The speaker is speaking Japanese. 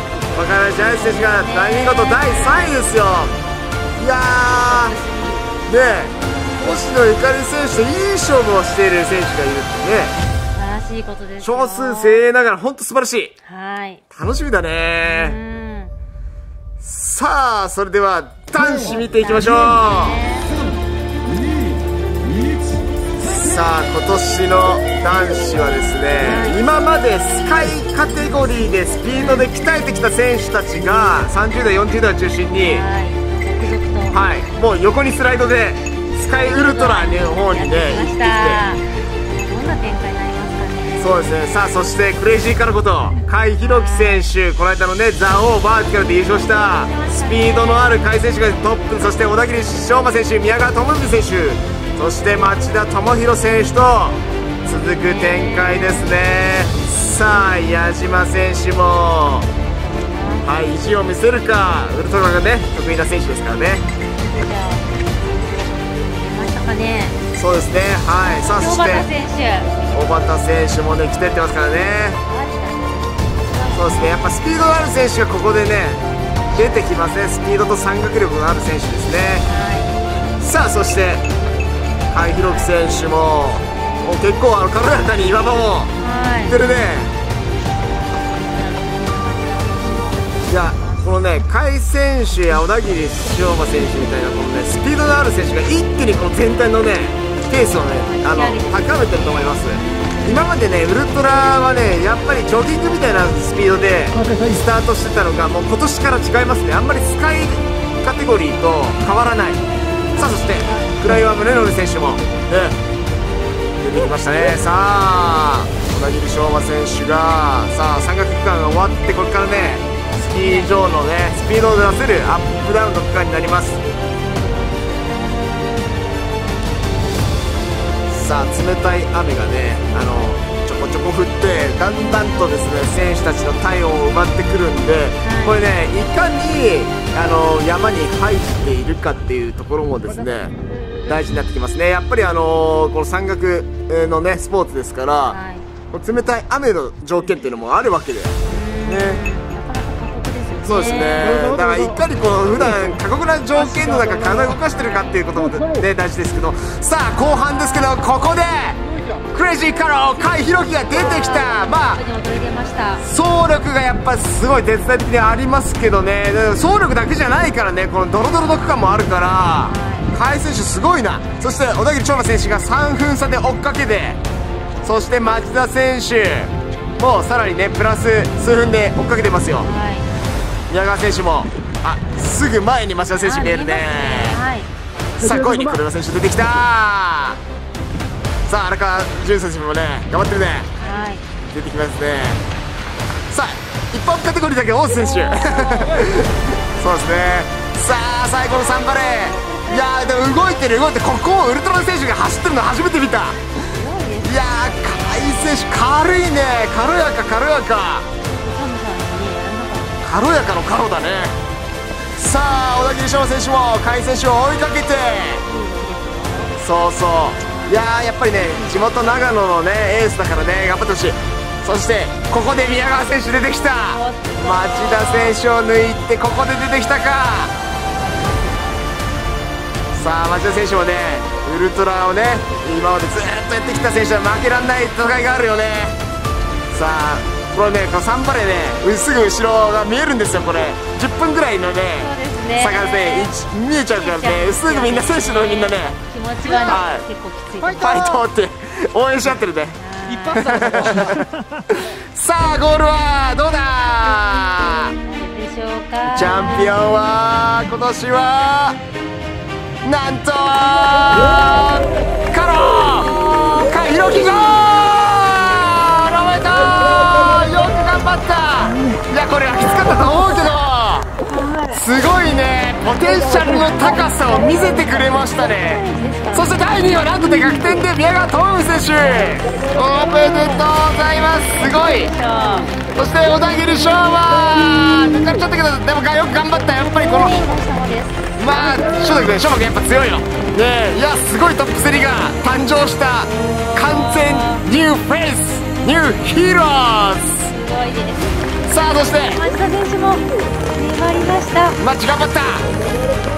若林彩選手が大見事第3位ですよ。いやー。ねえ星野ゆかり選手といい勝負をしている選手がいるってね。いことですよ。少数精鋭ながら本当素晴らしい。はい。楽しみだうねん。さあそれでは男子見ていきましょう。さあ今年の男子はですね今までスカイカテゴリーでスピードで鍛えてきた選手たちが30代40代を中心にはい。はい。もう横にスライドでスカイウルトラの方にね行ってきて。どんな展開そうですね。さあそしてクレイジーからこと甲斐弘樹選手この間のねザ・オーバーティカルで優勝したスピードのある甲斐選手がトップそして小田切翔馬選手宮川智文選手。そして町田智弘選手と続く展開ですね。さあ矢島選手もはい意地を見せるかウルトラがね得意な選手ですからね。そうですね。はい。さあそ小して小畑選手もね来てってますからね。そうですね。やっぱスピードのある選手がここでね出てきますねスピードと山岳力のある選手ですね。さあそして甲斐弘樹選手ももう結構あの軽やかに岩場もはい。いってるね。いやこのね甲斐選手や小田切翔馬選手みたいなこのねスピードのある選手が一気にこの全体のねペースをねあの高めてると思います。今までねウルトラはねやっぱりジョギングみたいなスピードでスタートしてたのがもう今年から違いますね。あんまりスカイカテゴリーと変わらない。さあそして倉岩宗則選手もね出てきましたね。さあ小田切翔馬選手がさあ山岳区間が終わってこれからねスキー場のねスピードを出せるアップダウンの区間になりますさあ冷たい雨がねあのちょこちょこ降ってだんだんとですね選手たちの体温を奪ってくるんで、これねいかにあの山に入っているかっていうところもですね大事になってきますね。やっぱりあのこの山岳のねスポーツですから、はい。冷たい雨の条件っていうのもあるわけで。ねそうですね。だからいかにこの普段過酷な条件の中体を動かしてるかっていうこともね大事ですけど。さあ後半ですけどここでクレイジーカロー甲斐弘樹が出てきた。まあ本当に踊り出ました。走力がやっぱすごい絶対的にありますけどね。で走力だけじゃないからねこのドロドロの区間もあるから。甲斐選手すごいな。そして小田切長馬選手が3分差で追っかけて。そして町田選手。もさらにねプラス数分で追っかけてますよ。はい宮川選手もあすぐ前に町田選手見えるね。はい。さあ5位に黒田選手出てきた。さあ荒川潤選手もね頑張ってるね。はい。出てきますね。さあ一般カテゴリーだけ大津選手。そうですね。さあ最後のサンバレー。いやーでも動いてる動いてる。ここをウルトラ選手が走ってるの初めて見た。いやー甲斐選手軽いね。軽やか軽やか軽やかの軽だね。さあ小田切翔選手も甲斐選手を追いかけて。そうそう。いやーやっぱりね地元長野のねエースだからね頑張ってほしい。そしてここで宮川選手出てきた。町田選手を抜いてここで出てきたか。さあ町田選手もねウルトラをね今までずっとやってきた選手は負けられない戦いがあるよね。さあこれねこのサンバレーねすぐ後ろが見えるんですよこれ。10分ぐらいのねね。差がね一見えちゃうからねすぐみんな選手のみんなね気持ちはね、はい。結構きつい。ファイトって応援し合ってるね。一発ださあゴールはどうだ？でしょうか。チャンピオンは今年はなんとカローカヒロキゴーこれはきつかったと思うけど。すごいね。ポテンシャルの高さを見せてくれましたね。そして第2位はなんとで逆転で宮川智美選手。おめでとうございます。すごい。そして小田切翔馬抜かれちゃったけどでもよく頑張った。やっぱりこのまあ翔太君翔馬君やっぱ強いよ。ねいやすごいトップ3が誕生した。完全ニューフェイス。ニューヒーローズ。すごいです。さあそして。町田選手も粘りました。マッチ頑張った。